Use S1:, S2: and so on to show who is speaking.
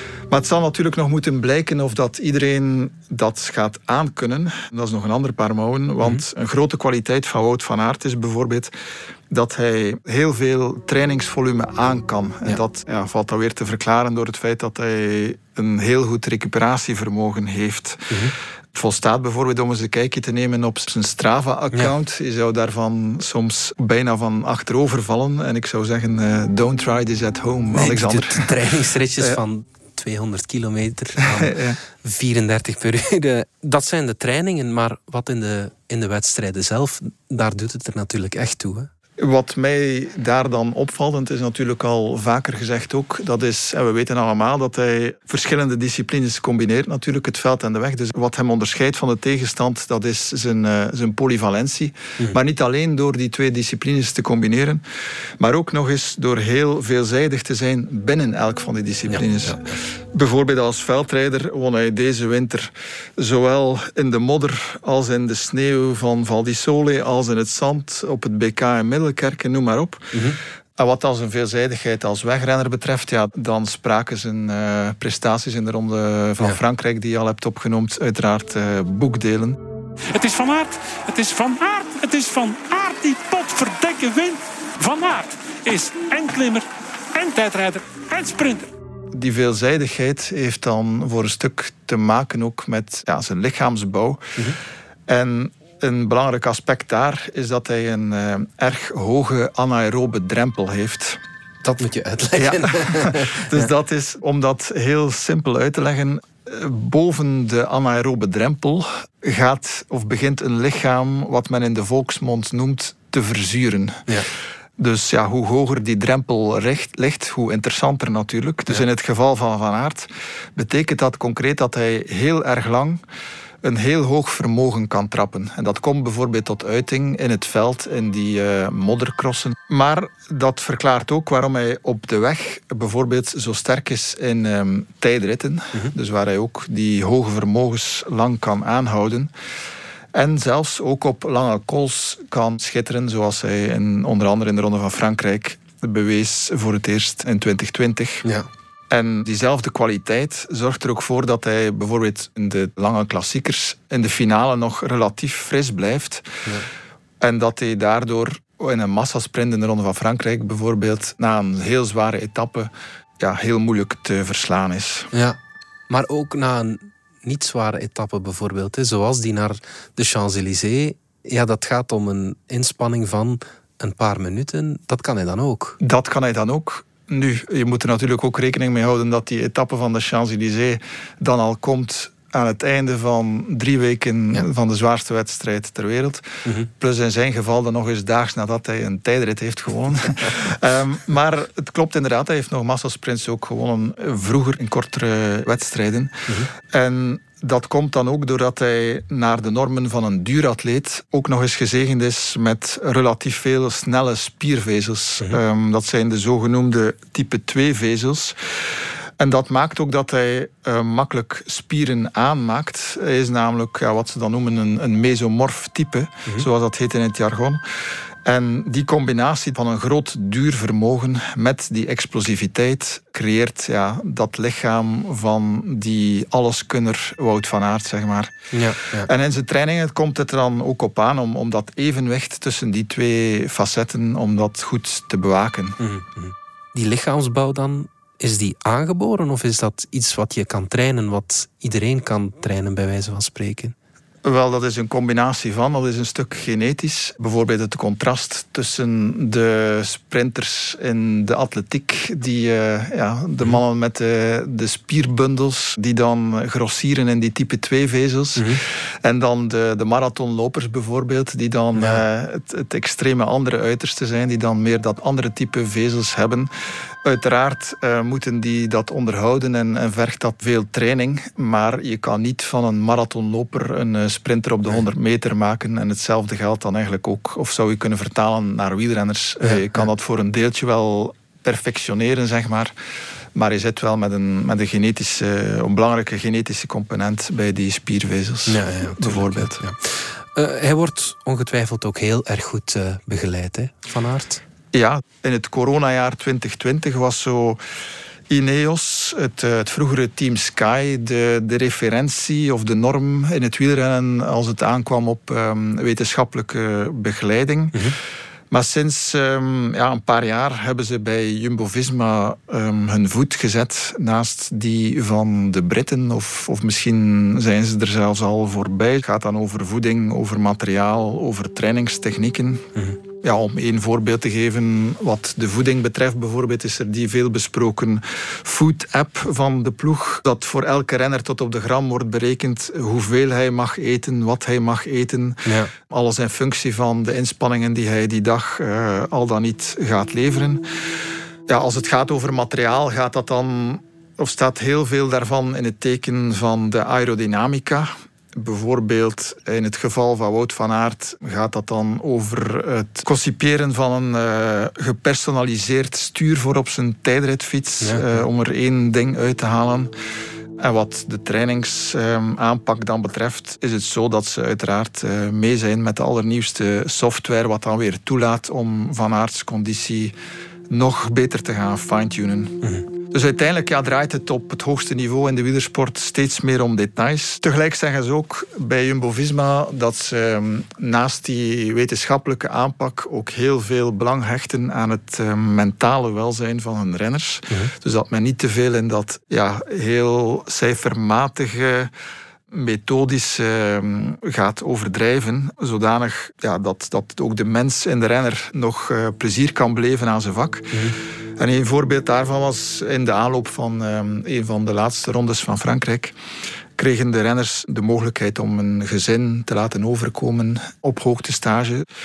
S1: Maar het zal natuurlijk nog moeten blijken of dat iedereen dat gaat aankunnen. Dat is nog een ander paar mouwen. Want mhm. een grote kwaliteit van Wout van Aert is bijvoorbeeld dat hij heel veel trainingsvolume aan kan. En dat ja, valt dan weer te verklaren door het feit dat hij een heel goed recuperatievermogen heeft. Mm Het volstaat bijvoorbeeld om eens een kijkje te nemen op zijn Strava-account. Je zou daarvan soms bijna van achterover vallen. En ik zou zeggen, uh, don't try this at home, Alexander.
S2: De trainingsritjes van 200 kilometer 34 per uur. Dat zijn de trainingen, maar wat in de, in de wedstrijden zelf, daar doet het er natuurlijk echt toe. Hè?
S1: Wat mij daar dan opvalt, en het is natuurlijk al vaker gezegd ook, dat is, en we weten allemaal dat hij verschillende disciplines combineert, natuurlijk het veld en de weg. Dus wat hem onderscheidt van de tegenstand, dat is zijn, uh, zijn polyvalentie. Mhm. Maar niet alleen door die twee disciplines te combineren, maar ook nog eens door heel veelzijdig te zijn binnen elk van die disciplines. Bijvoorbeeld als veldrijder won hij deze winter zowel in de modder als in de sneeuw van Val di Sole, als in het zand op het BK in Middelkerken, noem maar op. Mhm. En wat dan zijn veelzijdigheid als wegrenner betreft, ja, dan spraken zijn uh, prestaties in de Ronde van Frankrijk, die je al hebt opgenoemd, uiteraard uh, boekdelen.
S3: Het is Van Aert, het is Van Aert, het is Van Aert die potverdekken wint. Van Aert is en klimmer, en tijdrijder, en sprinter
S1: die veelzijdigheid heeft dan voor een stuk te maken ook met ja, zijn lichaamsbouw. Mhm. En een belangrijk aspect daar is dat hij een uh, erg hoge anaerobe drempel heeft.
S2: Dat moet je uitleggen.
S1: Ja. dus dat is, om dat heel simpel uit te leggen, eh, boven de anaerobe drempel gaat of begint een lichaam wat men in de volksmond noemt te verzuren. Ja. Dus ja, hoe hoger die drempel ligt, hoe interessanter natuurlijk. Dus in het geval van Van Aert betekent dat concreet dat hij heel erg lang een heel hoog vermogen kan trappen. En dat komt bijvoorbeeld tot uiting in het veld, in die uh, moddercrossen. Maar dat verklaart ook waarom hij op de weg bijvoorbeeld zo sterk is in um, tijdritten. Mhm. Dus waar hij ook die hoge vermogens lang kan aanhouden. En zelfs ook op lange cols kan schitteren, zoals hij in, onder andere in de Ronde van Frankrijk bewees voor het eerst in 2020. Ja. En diezelfde kwaliteit zorgt er ook voor dat hij bijvoorbeeld in de lange klassiekers in de finale nog relatief fris blijft. Ja. En dat hij daardoor in een massasprint in de Ronde van Frankrijk bijvoorbeeld na een heel zware etappe ja, heel moeilijk te verslaan is.
S2: Ja, maar ook na een niet zware etappe bijvoorbeeld, hè, zoals die naar de Champs-Élysées. Ja, dat gaat om een inspanning van een paar minuten. Dat kan hij dan ook.
S1: Dat kan hij dan ook. Nu, je moet er natuurlijk ook rekening mee houden dat die etappe van de Champs-Élysées dan al komt aan het einde van drie weken van de zwaarste wedstrijd ter wereld. Mhm. Plus in zijn geval dan nog eens daags nadat hij een tijdrit heeft gewonnen. Ehm, maar het klopt inderdaad, hij heeft nog massasprints ook gewonnen vroeger in kortere wedstrijden. Mhm. En dat komt dan ook doordat hij naar de normen van een duuratleet ook nog eens gezegend is met relatief veel snelle spiervezels. Mhm. Ehm, dat zijn de zogenoemde type 2 vezels. En dat maakt ook dat hij uh, makkelijk spieren aanmaakt. Hij is namelijk ja, wat ze dan noemen een, een mesomorf type, mhm. zoals dat heet in het jargon. En die combinatie van een groot duurvermogen met die explosiviteit creëert ja, dat lichaam van die alleskunner Wout van Aert, zeg maar. Ja, ja. En in zijn trainingen komt het er dan ook op aan om, om dat evenwicht tussen die twee facetten, om dat goed te bewaken. Mhm,
S2: mhm. Die lichaamsbouw dan, is die aangeboren of is dat iets wat je kan trainen, wat iedereen kan trainen bij wijze van spreken?
S1: Wel, dat is een combinatie van. Dat is een stuk genetisch. Bijvoorbeeld het contrast tussen de sprinters in de atletiek, die, uh, ja, de mannen met de, de, spierbundels, die dan grossieren in die type 2-vezels. Mhm. En dan de, de marathonlopers bijvoorbeeld, die dan ja. uh, het, het extreme andere uiterste zijn, die dan meer dat andere type vezels hebben. Uiteraard uh, moeten die dat onderhouden en, en, vergt dat veel training. Maar je kan niet van een marathonloper een uh, sprinter op de 100 meter maken. En hetzelfde geldt dan eigenlijk ook, of zou je kunnen vertalen naar wielrenners. Uh, je kan dat voor een deeltje wel perfectioneren, zeg maar. Maar je zit wel met een, met een, genetische, een belangrijke genetische component bij die spiervezels, ja, ja, bijvoorbeeld. Ja.
S2: hij wordt ongetwijfeld ook heel erg goed begeleid, hè, Van Aert.
S1: Ja, in het coronajaar 2020 was zo Ineos, het, eh, het, vroegere Team Sky, de, de referentie of de norm in het wielrennen als het aankwam op um, wetenschappelijke begeleiding. Mhm. Maar sinds um, ja, een paar jaar hebben ze bij Jumbo-Visma um, hun voet gezet naast die van de Britten. Of, of misschien zijn ze er zelfs al voorbij. Het gaat dan over voeding, over materiaal, over trainingstechnieken. Mm ja, om één voorbeeld te geven, wat de voeding betreft, bijvoorbeeld, is er die veel besproken food-app van de ploeg. Dat voor elke renner tot op de gram wordt berekend hoeveel hij mag eten, wat hij mag eten. Ja. Alles in functie van de inspanningen die hij die dag uh, al dan niet gaat leveren. Ja, als het gaat over materiaal, gaat dat dan of staat heel veel daarvan in het teken van de aerodynamica. Bijvoorbeeld in het geval van Wout van Aert gaat dat dan over het conciperen van een uh, gepersonaliseerd stuur voor op zijn tijdritfiets, uh, om er één ding uit te halen. En wat de trainingsaanpak dan betreft, is het zo dat ze uiteraard mee zijn met de allernieuwste software, wat dan weer toelaat om Van Aerts conditie nog beter te gaan fine-tunen. Mhm. Dus uiteindelijk ja, draait het op het hoogste niveau in de wielersport steeds meer om details. Tegelijk zeggen ze ook bij Jumbo-Visma dat ze ehm, naast die wetenschappelijke aanpak ook heel veel belang hechten aan het ehm, mentale welzijn van hun renners. Mhm. Dus dat men niet te veel in dat ja, heel cijfermatige methodisch ehm, gaat overdrijven, zodanig ja, dat, dat ook de mens en de renner nog uh, plezier kan beleven aan zijn vak. Mhm. En een voorbeeld daarvan was in de aanloop van um, een van de laatste rondes van Frankrijk kregen de renners de mogelijkheid om een gezin te laten overkomen op hoogtestage